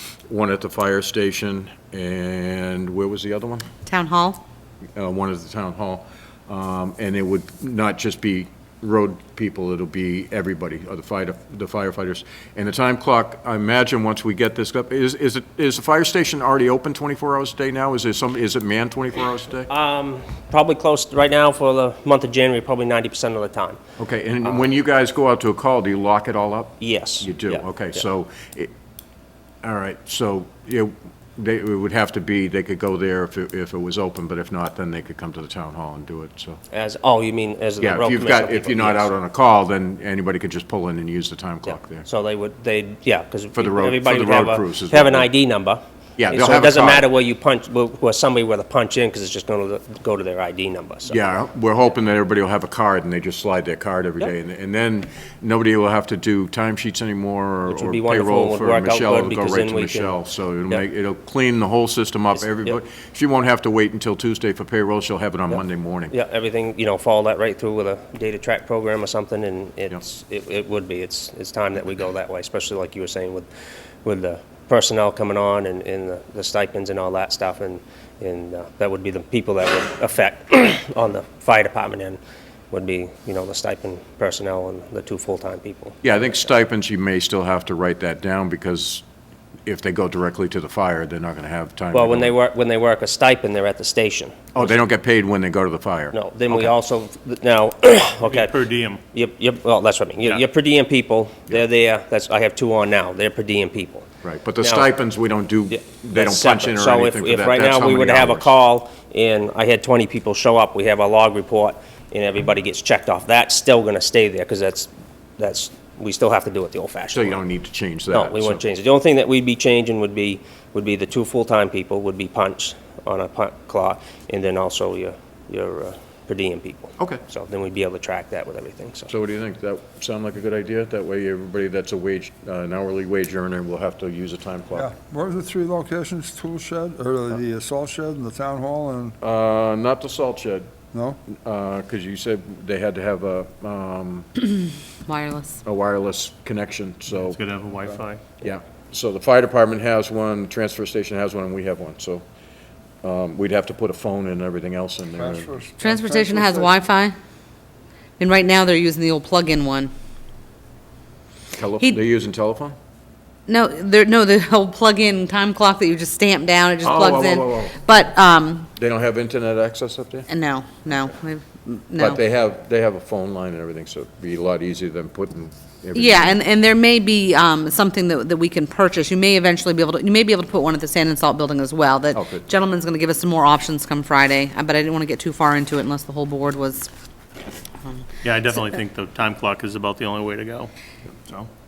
one at the fire station, and where was the other one? Town Hall? uh, one at the town hall. Um, And it would not just be road people, it'll be everybody, or the fire- the firefighters. And the time clock, I imagine, once we get this up, is, is it, is the fire station already open 24 hours a day now? Is there some, is it manned 24 hours a day? Uh, Probably close, right now for the month of January, probably 90% of the time. Okay, and when you guys go out to a call, do you lock it all up? Yes. You do, Yeah, okay, yeah. so, it- all right, so, you, they, it would have to be, they could go there if it, if it was open, but if not, then they could come to the town hall and do it, so. As, oh, you mean as the road Yeah, if commissioner? you've got, if people, you're not yes. out on a call, then anybody could just pull in and use the time Yeah. clock there. So they would, they, yeah, because. For the road- for the road crews is Have an what- ID number. Yeah, and they'll so have a It doesn't card. matter where you punch, where- where somebody where to punch in, because it's just going to go to their ID number, so. Yeah, we're hoping that everybody will have a card, and they just slide their card every Yep. day, and- and then nobody will have to do timesheets anymore, or Which would or be wonderful, payroll would for work out Michelle, good, it'll go because right then to we can- Michelle, so it'll Yep. make, it'll clean the whole system up, everybody, she won't have to wait until Tuesday for payroll, she'll have it on Monday morning. Yeah, everything, you know, follow that right through with a data track program or something, and it's, it, it would be, it's, it's time that we go that way, especially like you were saying with, with the personnel coming on and, and the- the stipends and all that stuff, and, and uh, that would be the people that would affect on the fire department end, would be, you know, the stipend personnel and the two full-time people. Yeah, I think stipends, you may still have to write that down, because if they go directly to the fire, they're not gonna have time. to Well, when go- they work, when they work a stipend, they're at the station. Oh, they don't get paid when they go to the fire? No, then we also, now, okay. Per diem. Yep, yep, well, that's what I mean. Your, Yeah. your per diem people, they're there, that's, I have two on now, they're per diem people. Right, but the Now- stipends, we don't do, Yeah, they that's don't punch in separate. or anything for So if, that. if right That's now how we many would have a hours. call and I had twenty people show up, we have a log report and everybody gets checked off, that's still gonna stay there, because that's, that's, we still have to do it the old fashioned So way. you don't need to change that. No, we wouldn't change it. The only thing that we'd be changing would be, would be the two full-time people would be punched on a punt clock, and then also your, your uh, per diem people. Okay. So then we'd be able to track that with everything, so. So what do you think? That sound like a good idea? That way, everybody that's a wage, uh, an hourly wage earner will have to use a time Yeah, clock. what are the three locations, tool shed, or the assault shed and the town hall and, Uh, Not the salt shed, no? Uh, because you said they had to have a um, Wireless. a wireless connection, so, It's gonna have a Wi-Fi. yeah. So the fire department has one, the transfer station has one, and we have one, so um, we'd have to put a phone and everything else in there. Transfer- Transfer station has Oh, station. Wi-Fi, and right now they're using the old plug-in one. Tele- He- They're using telephone? No, there, no, the old plug-in time clock that you just stamp down, it just Oh, plugs whoa, in. whoa, whoa, whoa. But, um, They don't have internet access up there? no, no, we've- no. But they have, they have a phone line and everything, so it'd be a lot easier than putting everything. Yeah, and, and there may be um, something that, that we can purchase. You may eventually be able to, you may be able to put one at the Sand and Salt Building as well. That Oh, good. gentleman's going to give us some more options come Friday, uh, but I didn't want to get too far into it unless the whole board was. Yeah, I definitely think the time clock is about the only way to go, so.